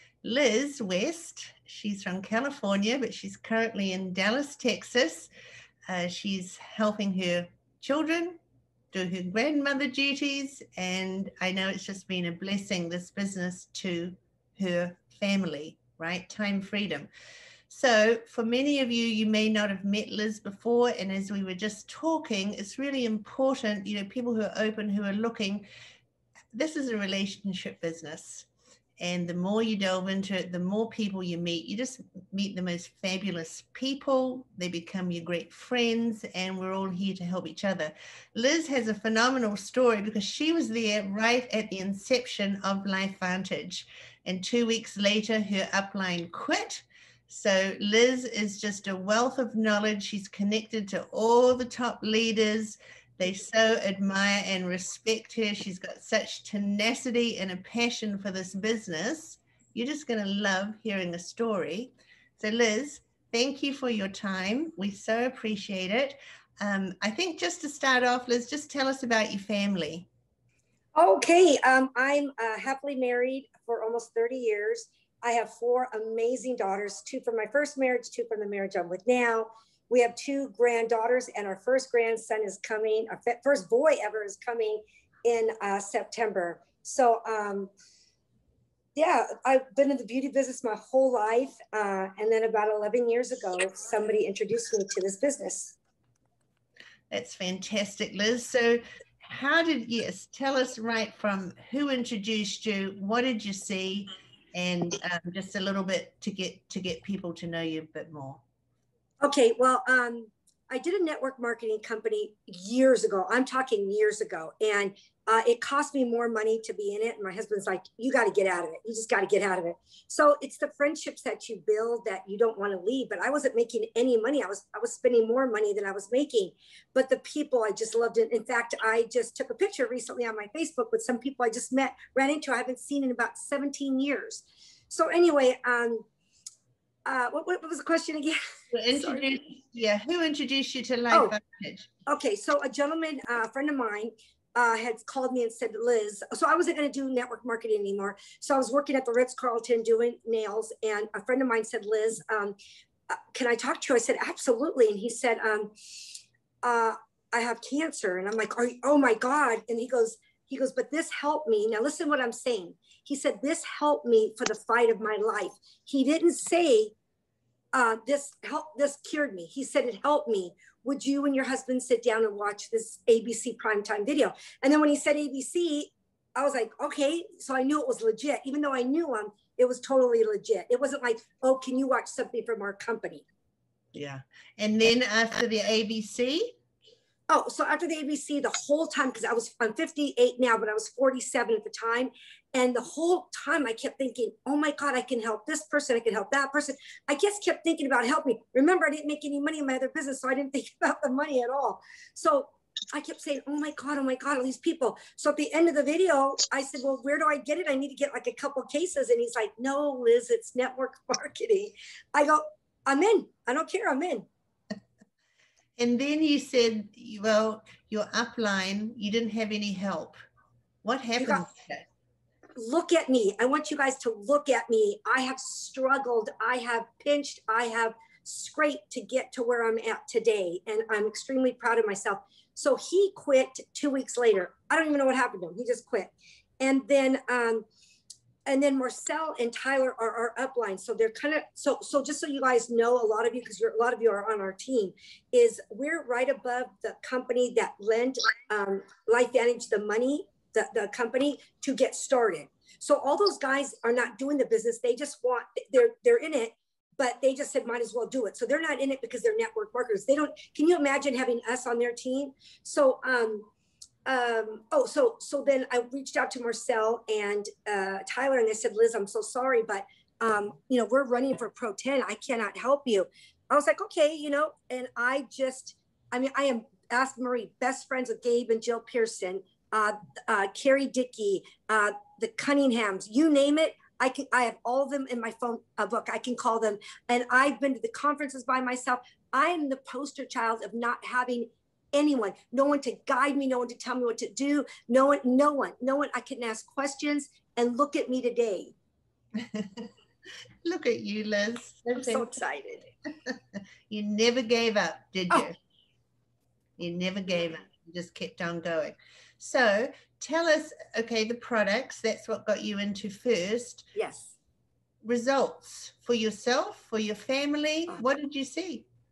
Liz West. She's from California, but she's currently in Dallas, Texas. Uh, she's helping her children do her grandmother duties. And I know it's just been a blessing, this business to her family right? Time freedom. So, for many of you, you may not have met Liz before. And as we were just talking, it's really important, you know, people who are open, who are looking, this is a relationship business. And the more you delve into it, the more people you meet. You just meet the most fabulous people. They become your great friends, and we're all here to help each other. Liz has a phenomenal story because she was there right at the inception of LifeVantage. And two weeks later, her upline quit. So Liz is just a wealth of knowledge. She's connected to all the top leaders. They so admire and respect her. She's got such tenacity and a passion for this business. You're just going to love hearing a story. So, Liz, thank you for your time. We so appreciate it. Um, I think just to start off, Liz, just tell us about your family. Okay, um, I'm uh, happily married for almost 30 years. I have four amazing daughters, two from my first marriage, two from the marriage I'm with now. We have two granddaughters, and our first grandson is coming, our first boy ever is coming in uh, September. So, um, yeah, I've been in the beauty business my whole life. Uh, and then about 11 years ago, somebody introduced me to this business. That's fantastic, Liz. So, how did yes tell us right from who introduced you what did you see and um, just a little bit to get to get people to know you a bit more. Okay well um, i did a network marketing company years ago. I'm talking years ago and uh, it cost me more money to be in it. And my husband's like, you got to get out of it. You just got to get out of it. So it's the friendships that you build that you don't want to leave. But I wasn't making any money. I was, I was spending more money than I was making. But the people I just loved it. In fact, I just took a picture recently on my Facebook with some people I just met, ran into, I haven't seen in about 17 years. So anyway, um, uh, what, what was the question again? yeah, who introduced you to Life oh, Okay, so a gentleman, a uh, friend of mine, uh, had called me and said, Liz, so I wasn't going to do network marketing anymore. So I was working at the Ritz Carlton doing nails. And a friend of mine said, Liz, um, uh, can I talk to you? I said, absolutely. And he said, um, uh, I have cancer. And I'm like, oh my God. And he goes, he goes, but this helped me. Now listen what I'm saying. He said, this helped me for the fight of my life. He didn't say, uh, this help, this cured me. He said, it helped me would you and your husband sit down and watch this ABC primetime video? And then when he said ABC, I was like, okay. So I knew it was legit. Even though I knew him, it was totally legit. It wasn't like, oh, can you watch something from our company? Yeah. And then after the ABC? Oh, so after the ABC, the whole time, because I was, I'm 58 now, but I was 47 at the time. And the whole time I kept thinking, oh my God, I can help this person, I can help that person. I just kept thinking about helping. Remember, I didn't make any money in my other business, so I didn't think about the money at all. So I kept saying, oh my God, oh my God, all these people. So at the end of the video, I said, well, where do I get it? I need to get like a couple cases. And he's like, no, Liz, it's network marketing. I go, I'm in. I don't care. I'm in. And then you said, well, your upline, you didn't have any help. What happened? Look at me. I want you guys to look at me. I have struggled. I have pinched. I have scraped to get to where I'm at today. And I'm extremely proud of myself. So he quit two weeks later. I don't even know what happened to him. He just quit. And then, um, and then Marcel and Tyler are our upline. So they're kind of so so just so you guys know, a lot of you because you're a lot of you are on our team, is we're right above the company that lent um, LifeVantage the money the, the company to get started. So all those guys are not doing the business. They just want, they're, they're in it, but they just said, might as well do it. So they're not in it because they're network marketers. They don't, can you imagine having us on their team? So, um, um, oh, so, so then I reached out to Marcel and uh, Tyler and they said, Liz, I'm so sorry, but um, you know, we're running for Pro 10. I cannot help you. I was like, okay, you know, and I just, I mean, I am, asked Marie, best friends with Gabe and Jill Pearson uh, uh, Carrie Dickey, uh, the Cunninghams, you name it. I can I have all of them in my phone uh, book. I can call them, and I've been to the conferences by myself. I am the poster child of not having anyone, no one to guide me, no one to tell me what to do, no one, no one, no one. I can ask questions and look at me today. look at you, Liz. I'm so excited. you never gave up, did you? Oh. You never gave up. You just kept on going. So tell us, okay, the products, that's what got you into first. Yes. Results for yourself, for your family. Uh, what did you see?